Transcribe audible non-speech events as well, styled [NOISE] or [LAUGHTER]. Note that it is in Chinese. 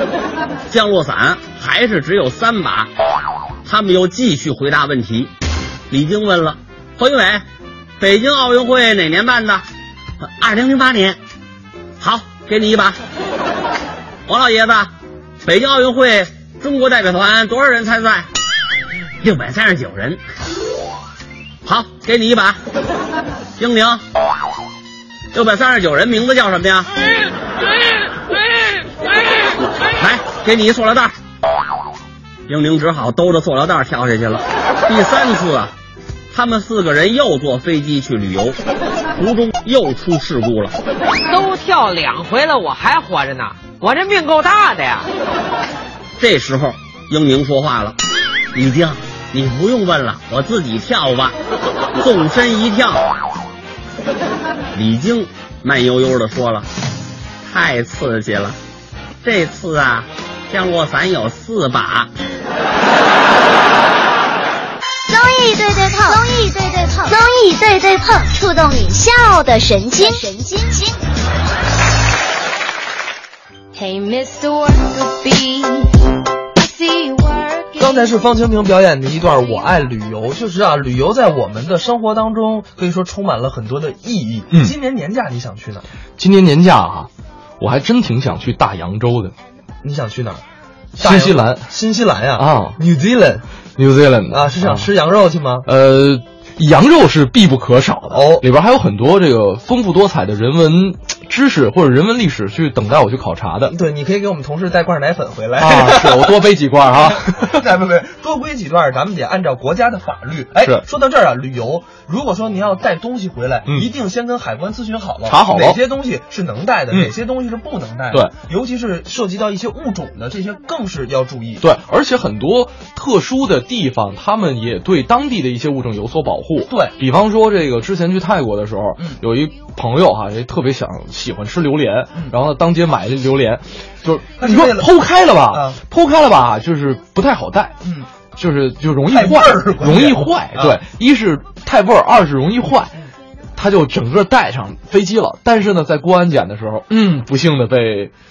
降落伞还是只有三把。他们又继续回答问题。李菁问了：“何云伟，北京奥运会哪年办的？”“二零零八年。”“好，给你一把。”王老爷子，北京奥运会中国代表团多少人参赛？六百三十九人。好，给你一把。英明，六百三十九人名字叫什么呀？来，给你一塑料袋儿。英明只好兜着塑料袋儿跳下去了。第三次啊，他们四个人又坐飞机去旅游，途中又出事故了。都跳两回了，我还活着呢，我这命够大的呀！这时候，英明说话了：“李菁，你不用问了，我自己跳吧。”纵身一跳，李菁慢悠悠地说了：“太刺激了，这次啊，降落伞有四把。”综艺对对碰，综艺对对碰，综艺对对碰，触动你笑的神经，神经经。 Hey, Mr. Worker Bee, I see you working. 刚才是方清平表演的一段《我爱旅游》，确实啊，旅游在我们的生活当中可以说充满了很多的意义。嗯今年年假你想去哪儿？今年年假啊，我还真挺想去大洋洲的，你想去哪儿？新西兰，新西兰呀啊，New Zealand，New Zealand 啊，是想吃羊肉去吗？呃，羊肉是必不可少的哦，里边还有很多这个丰富多彩的人文知识或者人文历史去等待我去考察的。对，你可以给我们同事带罐奶粉回来啊，是我多背几罐 [LAUGHS] 啊。哎，不不，多归几段，咱们得按照国家的法律。哎是，说到这儿啊，旅游，如果说您要带东西回来，嗯一定先跟海关咨询好了，查好了哪些东西是能带的，嗯哪些东西是不能带的。对，尤其是涉及到一些物种的，这些更是要注意。对，而且很多特殊的地方，他们也对当地的一些物种有所保护。对嗯比方说，这个之前去泰国的时候，有一朋友哈、也特别想喜欢吃榴莲，然后呢当街买了榴莲，就是嗯那你是说为了剖开了吧，啊剖开了吧，就是不太好带。嗯。就是就容易坏太味儿，关容易键坏。啊嗯对，一是太味儿，二是容易坏。他就整个带上飞机了，但是呢，在过安检的时候，嗯，不幸的被，